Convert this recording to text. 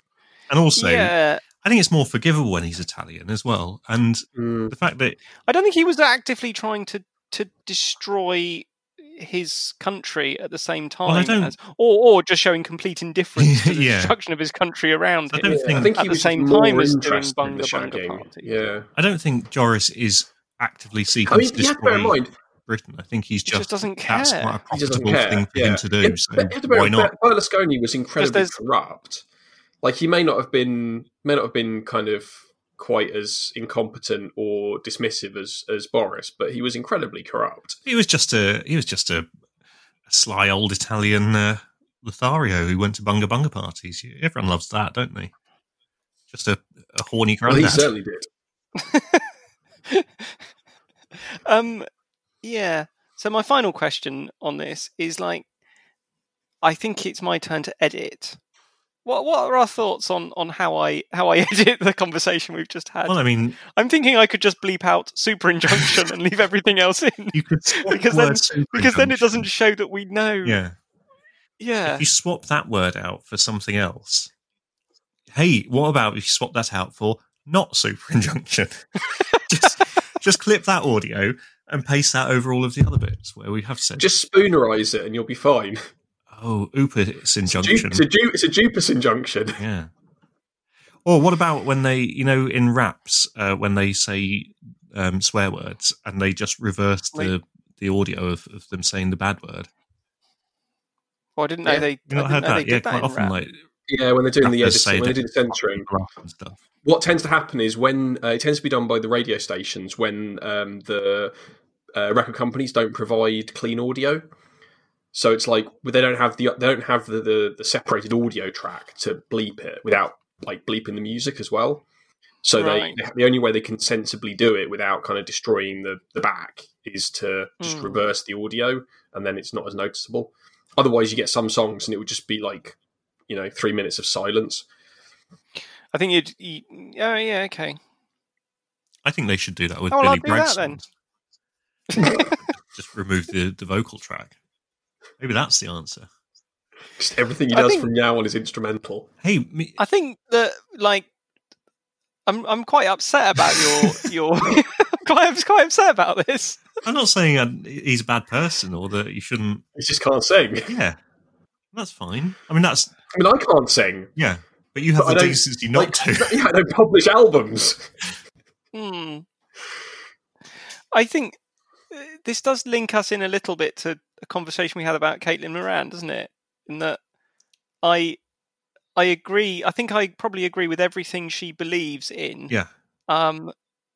And also, yeah, I think it's more forgivable when he's Italian as well. And the fact that I don't think he was actively trying to to destroy his country at the same time, I don't- as, or or just showing complete indifference to the Yeah. destruction of his country around I him. don't think- I think at he the was same more time as doing interested in Bunga the Bunga shagging. Party. Yeah, I don't think Joris is actively seeking I mean, to you have to bear destroy in mind Britain. I think he's He just, just doesn't that's care. quite a He doesn't profitable care, thing for yeah. him to do. It- So but you have to bear why in- not? Berlusconi was incredibly there's- corrupt. Like he may not have been may not have been kind of quite as incompetent or dismissive as as Boris, but he was incredibly corrupt. He was just a he was just a, sly old Italian uh, Lothario who went to bunga bunga parties. Everyone loves that, don't they? Just a, a horny Well, he granddad. certainly did. um yeah so my final question on this is like i think it's my turn to edit what what are our thoughts on on how i how i edit the conversation we've just had well, I mean, i'm thinking i could just bleep out super injunction and leave everything else in you could Because the word then- super because then it injunction. doesn't show that we know Yeah, yeah if you swap that word out for something else. Hey, what about if you swap that out for not super injunction? just, just clip that audio and paste that over all of the other bits where we have said, Just spoonerize it and you'll be fine. oh, oops, injunction. It's a, ju- it's a Jupus injunction. Yeah. Or what about when they, you know, in raps, uh, when they say um, swear words and they just reverse the, the audio of, of them saying the bad word? well i didn't know Yeah. they You not I heard didn't know that? they yeah, did that quite in often, rap. like Yeah, when they're doing the rappers say editing, when that they do the censoring. rap and stuff. what tends to happen is when uh, it tends to be done by the radio stations when um, the uh, record companies don't provide clean audio. So it's like they don't have the they don't have the, the, the separated audio track to bleep it without like bleeping the music as well. So Right. they the only way they can sensibly do it without kind of destroying the, the back is to just Hmm. reverse the audio and then it's not as noticeable. Otherwise you get some songs and it would just be like, you know, three minutes of silence. I think you'd. You, oh yeah, okay. I think they should do that with Oh, well, Billy I'll do that Bragg then. songs. Just remove the, the vocal track. Maybe that's the answer. Just everything he I does think- from now on is instrumental. Hey, me, I think that like I'm I'm quite upset about your your quite I'm quite upset about this. I'm not saying i he's a bad person or that you shouldn't. He just can't sing. Yeah, that's fine. I mean, that's I mean I can't sing. yeah. But you have But I the don't- decency not like, to. yeah, they publish albums. Hmm. Mm. I think uh, this does link us in a little bit to a conversation we had about Caitlin Moran, doesn't it? In that I I agree. I think I probably agree with everything she believes in. Yeah, Um,